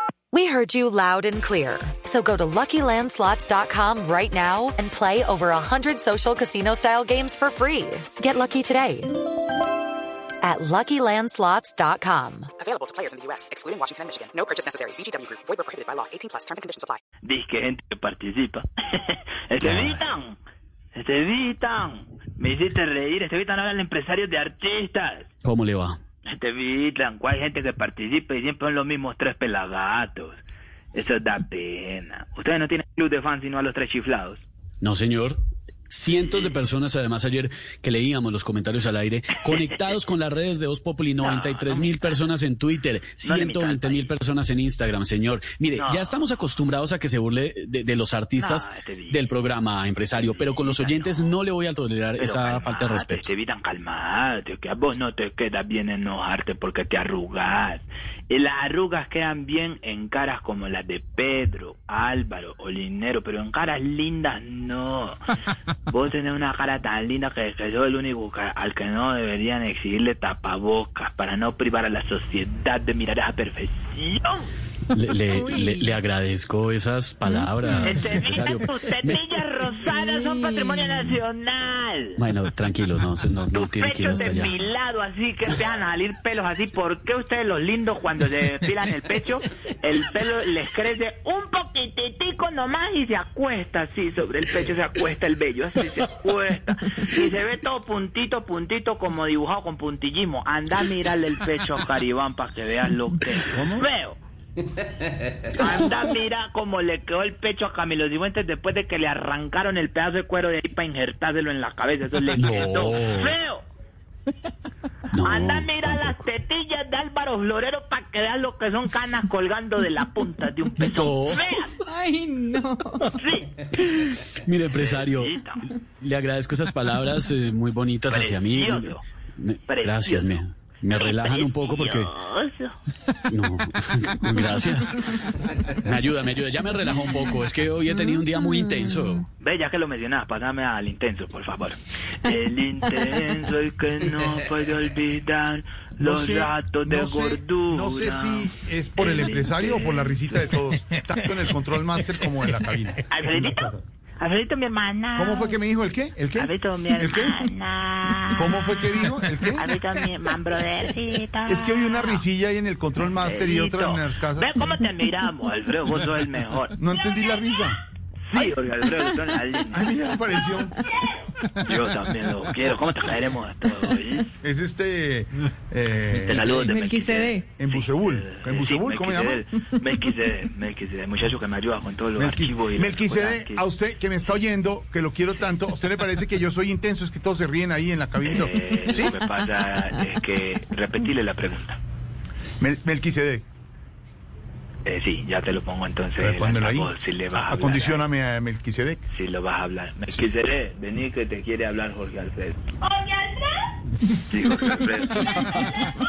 We heard you loud and clear. So go to LuckyLandSlots.com right now and play over 100 social casino-style games for free. Get lucky today at LuckyLandSlots.com. Available to players in the U.S., excluding Washington and Michigan. No purchase necessary. VGW Group. Void where prohibited by law. 18 plus. Terms and conditions apply. Dice que gente que participa. Estevitan, Estevitan, me hiciste reír. Estevitan habla el empresario de artistas. ¿Cómo le va? Estevitan, ¿cuál gente que participa y siempre son los mismos tres pelagatos? Eso da pena. Ustedes no tienen club de fans sino a los tres chiflados. No, señor. Cientos de personas, además ayer que leíamos los comentarios al aire, conectados con las redes de Voz Populi, 93 mil personas en Twitter, No, ni me 120 mil personas en Instagram, señor. Mire, ya estamos acostumbrados a que se burle de, de los artistas No, este día. del programa, empresario, pero con los oyentes no le voy a tolerar Pero esa calmate, falta de respeto. Estevitan, calmate, que a vos no te queda bien enojarte porque te arrugas. Y las arrugas quedan bien en caras como las de Pedro, Álvaro o Linero, pero en caras lindas no. vos tenés una cara tan linda que, que soy el único que- al que no deberían exigirle tapabocas para no privar a la sociedad de mirar esa perfección. Ah, Le, le- le- le agradezco Mm, esas palabras, Estevitan, empresario. tus tetillas rosadas son patrimonio nacional. Bueno, tranquilo, no, no, no tiene que ir pechos hasta allá. depilados así que empiezan a salir pelos así. ¿Por qué ustedes los lindos cuando se depilan el pecho, el pelo les crece un poquititico nomás y se acuesta así sobre el pecho, se acuesta el vello, así se acuesta. Y se ve todo puntito, puntito como dibujado con puntillismo. Anda a mirarle el pecho a Caribán para que veas lo que veo. Anda, mira cómo le quedó el pecho a Camilo Cifuentes después de que le arrancaron el pedazo de cuero de ahí para injertárselo en la cabeza. Eso le No. quedó feo. No, Anda, mira las tampoco. tetillas de Álvaro Florero para que veas lo que son canas colgando de la punta de un pezón. No. Feas, Ay, no. sí. Mire, empresario, Bendita. le agradezco esas palabras eh, muy bonitas hacia mí. Precioso. Me- Precioso. gracias, me, me relajan un poco porque... Precioso. No, gracias. Me ayuda, me ayuda. Ya me relajó un poco. Es que hoy he tenido un día muy intenso. Ve, ya que lo mencionas, pásame al intenso, por favor. El intenso es que no puede olvidar No los sé- ratos de no sé- gordura. No sé si es por el empresario o por la risita de todos, tanto en el control master como en la cabina. ¿Alfredito? ¿Alfredito, mi hermana? ¿Cómo fue que me dijo el qué? ¿El qué? Alfredito, mi ¿El qué? hermana. ¿Cómo fue que dijo? ¿El qué? Alfredito, mi hermano, brodercita. Es que oí una risilla ahí en el control master y otra en las casas. Ve cómo te miramos, Alfredo, vos sos el mejor. No entendí la risa. Sí, porque Alfredo son las Ay, lindas. mira, apareció. Yo también lo quiero. ¿Cómo te caeremos a todos? eh? Es este. Te Eh, saludo de Melquisede. en Bucebul. ¿En Bucebul? ¿Cómo se llama? Melquisede, Melquisede, muchacho que me ayuda con todos los Melquis- archivos. y las Melquisede, cosas a que- usted que me está oyendo, que lo quiero tanto, ¿a usted le parece que yo soy intenso? Es que todos se ríen ahí en la cabina. y todo. Eh, ¿Sí? Lo que pasa es que repetirle la pregunta. Mel- Melquisede. Eh, sí, ya te lo pongo entonces. A ver, pónmelo ahí. altavoz, Si le vas a hablar, Acondicioname a Melquisedec. Si lo vas a hablar. Melquisede, vení que te quiere hablar Jorge Alfredo. Sí, Jorge Alfredo.